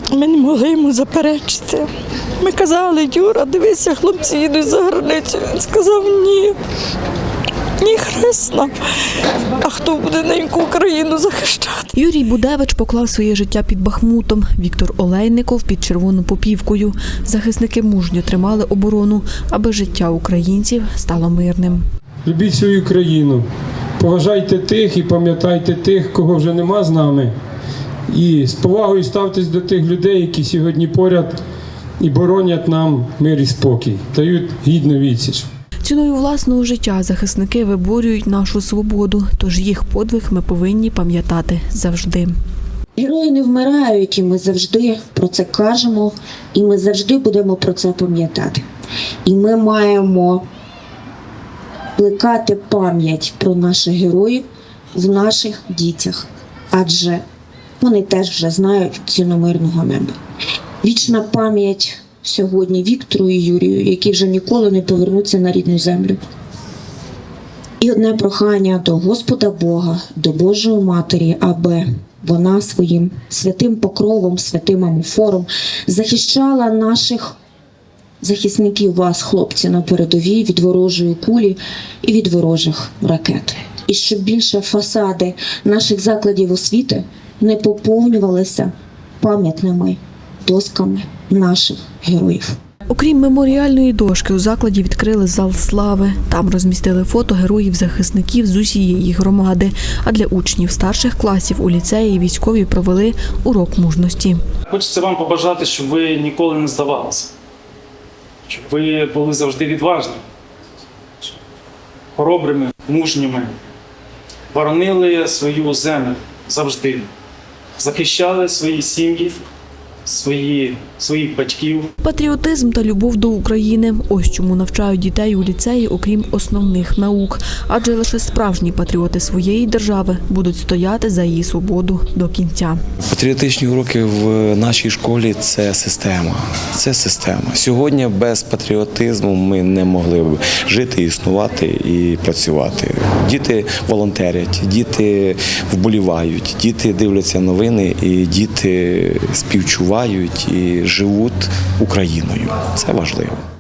Ми не могли йому заперечити. Ми казали, Юра, дивися, хлопці їдуть за границю. Він сказав ні. Ні, хресна. А хто буде неньку Україну захищати? Юрій Будевич поклав своє життя під Бахмутом. Віктор Олейников під Червонопопівкою. Захисники мужньо тримали оборону, аби життя українців стало мирним. Любіть свою країну, поважайте тих і пам'ятайте тих, кого вже нема з нами. І з повагою ставтесь до тих людей, які сьогодні поряд і боронять нам мир і спокій, дають гідну відсіч. Ціною власного життя захисники виборюють нашу свободу, тож їх подвиг ми повинні пам'ятати завжди. Герої не вмирають, і ми завжди про це кажемо, і ми завжди будемо про це пам'ятати. І ми маємо плекати пам'ять про наших героїв в наших дітях, адже вони теж вже знають ціну мирного неба. Вічна пам'ять сьогодні Віктору і Юрію, які вже ніколи не повернуться на рідну землю. І одне прохання до Господа Бога, до Божої Матері, аби вона своїм святим покровом, святим амофором захищала наших захисників вас, хлопці, на передовій від ворожої кулі і від ворожих ракет. І щоб більше фасади наших закладів освіти не поповнювалися пам'ятними досками наших героїв. Окрім меморіальної дошки, у закладі відкрили зал слави. Там розмістили фото героїв-захисників з усієї громади. А для учнів старших класів у ліцеї військові провели урок мужності. Хочеться вам побажати, щоб ви ніколи не здавалися, щоб ви були завжди відважні, хоробрими, мужніми, боронили свою землю завжди, захищали свої сім'ї, свої, своїх батьків. Патріотизм та любов до України ось чому навчають дітей у ліцеї, окрім основних наук. Адже лише справжні патріоти своєї держави будуть стояти за її свободу до кінця. Патріотичні уроки в нашій школі це система. Це система. Сьогодні без патріотизму ми не могли б жити, існувати і працювати. Діти волонтерять, діти вболівають, діти дивляться новини, і діти співчувають і живуть Україною. Це важливо.